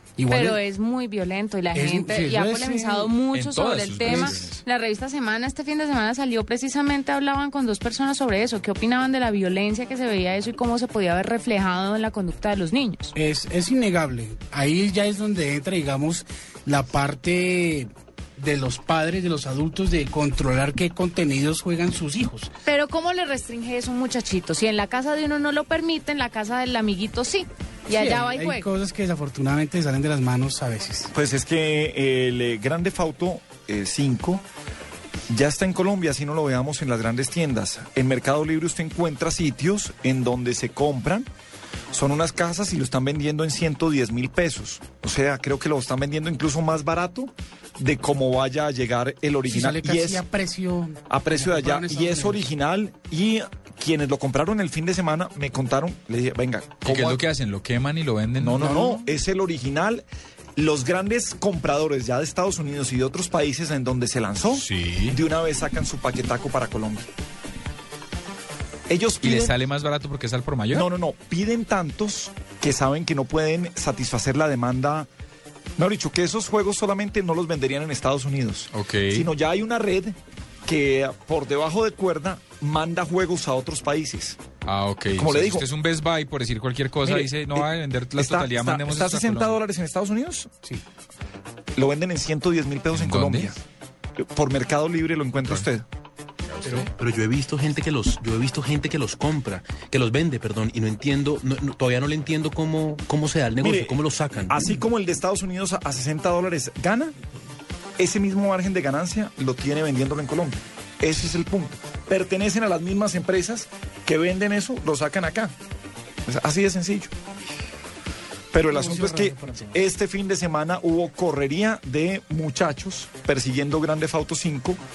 Igual pero el- es muy violento y la Es- gente sí, y eso ha es, polemizado sí. mucho En todas sobre el sus tema. versiones. La revista Semana este fin de semana salió precisamente, hablaban con dos personas sobre eso, qué opinaban de la violencia que se veía eso y cómo se podía ver reflejado en la conducta de los niños. Es, es innegable. Ahí ya es donde entra, digamos, la parte de los padres, de los adultos, de controlar qué contenidos juegan sus hijos. Pero ¿cómo le restringe eso a un muchachito? Si en la casa de uno no lo permite, en la casa del amiguito sí. Y allá Sí, va y Hay juega. cosas que desafortunadamente salen de las manos a veces. Pues es que el eh, Grande Fauto 5 ya está en Colombia, si no lo veamos en las grandes tiendas. En Mercado Libre usted encuentra sitios en donde se compran. Son unas casas y lo están vendiendo en 110 mil pesos. O sea, creo que lo están vendiendo incluso más barato de cómo vaya a llegar el Y original. sale y casi es a precio... a precio de allá compraron en y es Estados Unidos. original. Y quienes lo compraron el fin de semana me contaron, le dije, venga, ¿Y ¿Qué es ¿cómo lo que hacen? ¿Lo queman y lo venden? no, no, no, es el original. Los grandes compradores ya de Estados Unidos y de otros países en donde se lanzó, Sí. de una vez sacan su paquetaco para Colombia. Ellos ¿Y le piden, sale más barato porque es al por mayor? no, no, no, piden tantos que saben que no pueden satisfacer la demanda. Me han dicho que esos juegos solamente no los venderían en Estados Unidos, Ok. sino ya hay una red que por debajo de cuerda manda juegos a otros países. Ah, ok. Como O le sea, si digo- usted es un Best Buy, por decir cualquier cosa, Mire, eh, dice, Pues no va a vender la está, totalidad, está- mandemos está a esto a 60 Colombia. dólares en Estados Unidos? Sí. Lo venden en 110 mil pesos en, ¿En Colombia. Por Mercado Libre lo encuentra usted. Pero, pero yo he visto gente que los, yo he visto gente que los compra, que los vende, perdón, y no entiendo, no- no- todavía no le entiendo cómo, cómo se da el negocio, Mire, cómo lo sacan. Así como el de Estados Unidos a- a 60 dólares gana, ese mismo margen de ganancia lo tiene vendiéndolo en Colombia. Ese es el punto. Pertenecen a las mismas empresas que venden eso, lo sacan acá. Es así de sencillo. Pero el asunto es que este fin de semana hubo correría de muchachos persiguiendo Grande Fauto 5